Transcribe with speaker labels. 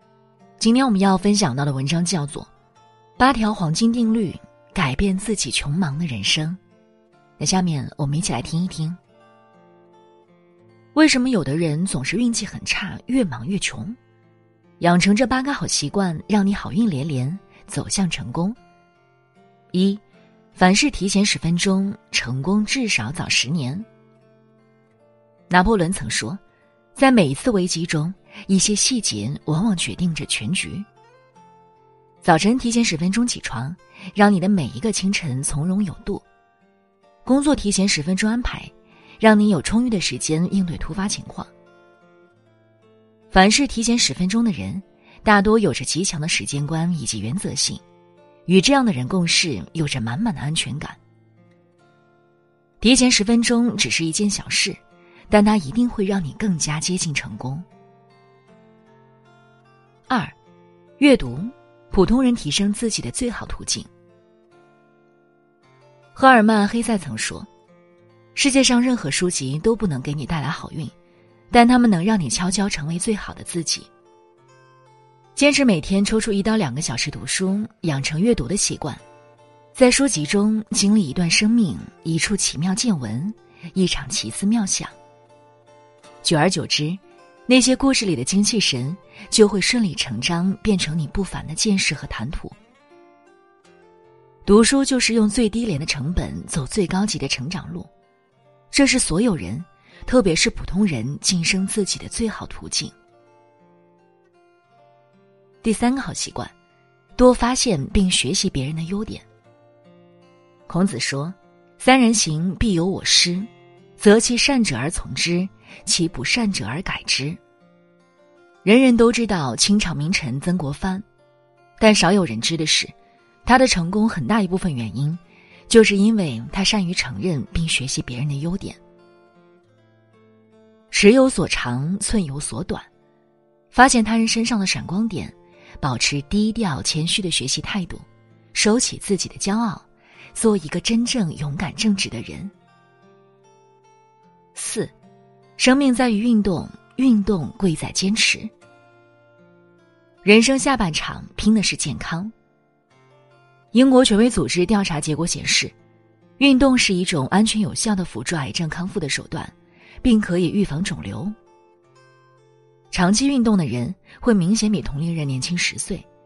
Speaker 1: 今天我们要分享到的文章叫做《八条黄金定律，改变自己穷忙的人生》。那下面我们一起来听一听，为什么有的人总是运气很差，越忙越穷？养成这八个好习惯，让你好运连连，走向成功。一，凡事提前十分钟，成功至少早十年。拿破仑曾说，在每一次危机中，一些细节往往决定着全局。早晨提前十分钟起床，让你的每一个清晨从容有度；工作提前十分钟安排，让你有充裕的时间应对突发情况。凡是提前十分钟的人，大多有着极强的时间观以及原则性，与这样的人共事，有着满满的安全感。提前十分钟只是一件小事。但它一定会让你更加接近成功。二，阅读，普通人提升自己的最好途径。赫尔曼·黑塞曾说：“世界上任何书籍都不能给你带来好运，但他们能让你悄悄成为最好的自己。”坚持每天抽出一到两个小时读书，养成阅读的习惯，在书籍中经历一段生命、一处奇妙见闻、一场奇思妙想。久而久之，那些故事里的精气神就会顺理成章变成你不凡的见识和谈吐。读书就是用最低廉的成本走最高级的成长路，这是所有人，特别是普通人晋升自己的最好途径。第三个好习惯，多发现并学习别人的优点。孔子说：“三人行，必有我师，择其善者而从之。”其不善者而改之。人人都知道清朝名臣曾国藩，但少有人知的是，他的成功很大一部分原因，就是因为他善于承认并学习别人的优点。尺有所长，寸有所短，发现他人身上的闪光点，保持低调谦虚的学习态度，收起自己的骄傲，做一个真正勇敢正直的人。四。生命在于运动，运动贵在坚持。人生下半场拼的是健康。英国权威组织调查结果显示，运动是一种安全有效的辅助癌症康复的手段，并可以预防肿瘤。长期运动的人会明显比同龄人年轻十岁，